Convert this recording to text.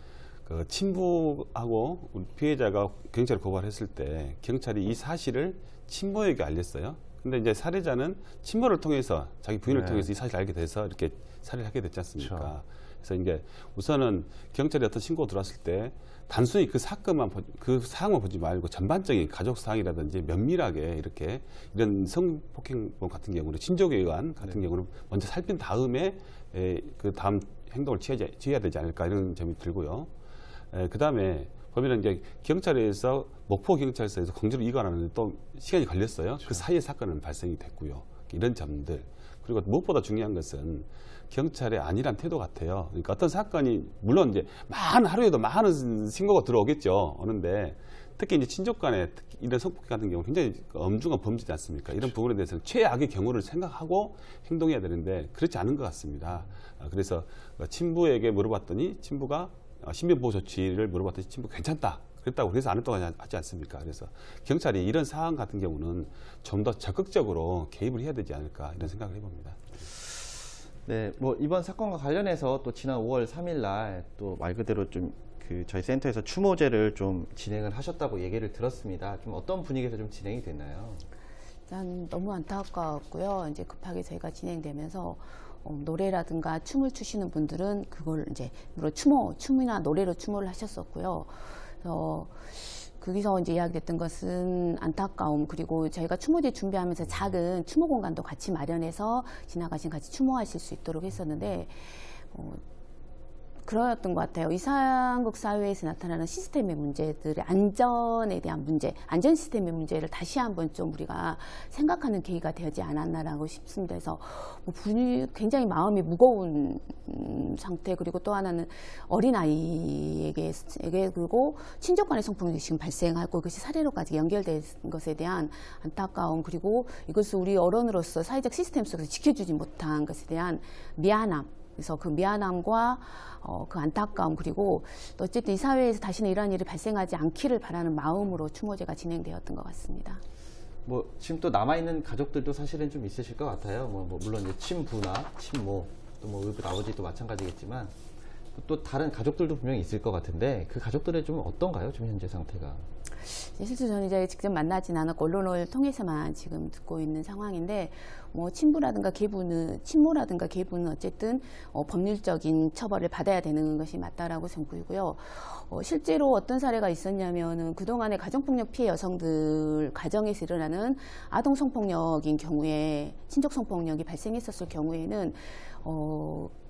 그 친부하고 우리 피해자가 경찰에 고발했을 때 경찰이 이 사실을 친모에게 알렸어요. 근데 이제 살해자는 친모를 통해서 자기 부인을 네. 통해서 이 사실을 알게 돼서 이렇게 살해를 하게 됐지 않습니까? 그렇죠. 그래서 이제 우선은 경찰에 어떤 신고 들어왔을 때 단순히 그 사건만 보, 그 사항만 보지 말고 전반적인 가족 사항이라든지 면밀하게 이렇게 이런 성폭행범 같은 경우는 친족에 의한 같은 네. 경우는 먼저 살핀 다음에 에, 그 다음 행동을 취하지, 취해야 되지 않을까 이런 점이 들고요. 그 다음에 보면은 이제 경찰에서 목포 경찰서에서 강제로 이관하는데 또 시간이 걸렸어요. 그 사이에 사건은 발생이 됐고요. 이런 점들 그리고 무엇보다 중요한 것은 경찰의 안일한 태도 같아요. 그러니까 어떤 사건이 물론 이제 많은 하루에도 많은 신고가 들어오겠죠. 오는데 특히 이제 친족 특히 이런 성폭행 같은 경우 굉장히 엄중한 범죄지 않습니까? 이런 부분에 대해서는 최악의 경우를 생각하고 행동해야 되는데 그렇지 않은 것 같습니다. 아, 그래서 친부에게 물어봤더니 친부가 어, 신변보호 조치를 물어봤더니 친부 괜찮다. 그랬다고 그래서 안 했다고 하지 않습니까? 그래서 경찰이 이런 상황 같은 경우는 좀 더 적극적으로 개입을 해야 되지 않을까 이런 생각을 해봅니다. 네, 뭐 이번 사건과 관련해서 또 지난 5월 3일 날 또 말 그대로 좀 그 저희 센터에서 추모제를 좀 진행을 하셨다고 얘기를 들었습니다. 좀 어떤 분위기에서 좀 진행이 됐나요? 일단 너무 안타까웠고요. 이제 급하게 저희가 진행되면서 어, 노래라든가 춤을 추시는 분들은 그걸 이제 물론 추모, 춤이나 노래로 추모를 하셨었고요. 그래서 거기서 이제 이야기됐던 것은 안타까움 그리고 저희가 추모제 준비하면서 작은 추모 공간도 같이 마련해서 지나가신 같이 추모하실 수 있도록 했었는데 어, 그러였던 것 같아요. 이상국 사회에서 나타나는 시스템의 문제들의 안전에 대한 문제, 안전 시스템의 문제를 다시 한번 좀 우리가 생각하는 계기가 되지 않았나라고 싶습니다. 그래서 뭐 분위 굉장히 마음이 무거운 음, 상태 그리고 또 하나는 어린 아이에게 에게 그리고 친족 간의 성폭력이 지금 발생하고 그것이 살해로까지 연결된 것에 대한 안타까움 그리고 이것을 우리 어른으로서 사회적 시스템 속에서 지켜주지 못한 것에 대한 미안함 그래서 그 미안함과 어, 그 안타까움 그리고 또 어쨌든 이 사회에서 다시는 이러한 일이 발생하지 않기를 바라는 마음으로 추모제가 진행되었던 것 같습니다. 뭐 지금 또 남아 있는 가족들도 사실은 좀 있으실 것 같아요. 뭐, 뭐 물론 이제 친부나 친모 또뭐 아버지도 마찬가지겠지만 또 다른 가족들도 분명히 있을 것 같은데 그 가족들의 좀 어떤가요? 지금 현재 상태가? 실제 저는 이제 직접 만나진 않았고 언론을 통해서만 지금 듣고 있는 상황인데 뭐 친부라든가 계부는 친모라든가 계부는 어쨌든 어, 법률적인 처벌을 받아야 되는 것이 맞다라고 생각이고요. 어, 실제로 어떤 사례가 있었냐면은 그동안에 가정폭력 피해 여성들 가정에서 일어나는 아동 성폭력인 경우에 친족 성폭력이 발생했었을 경우에는 어,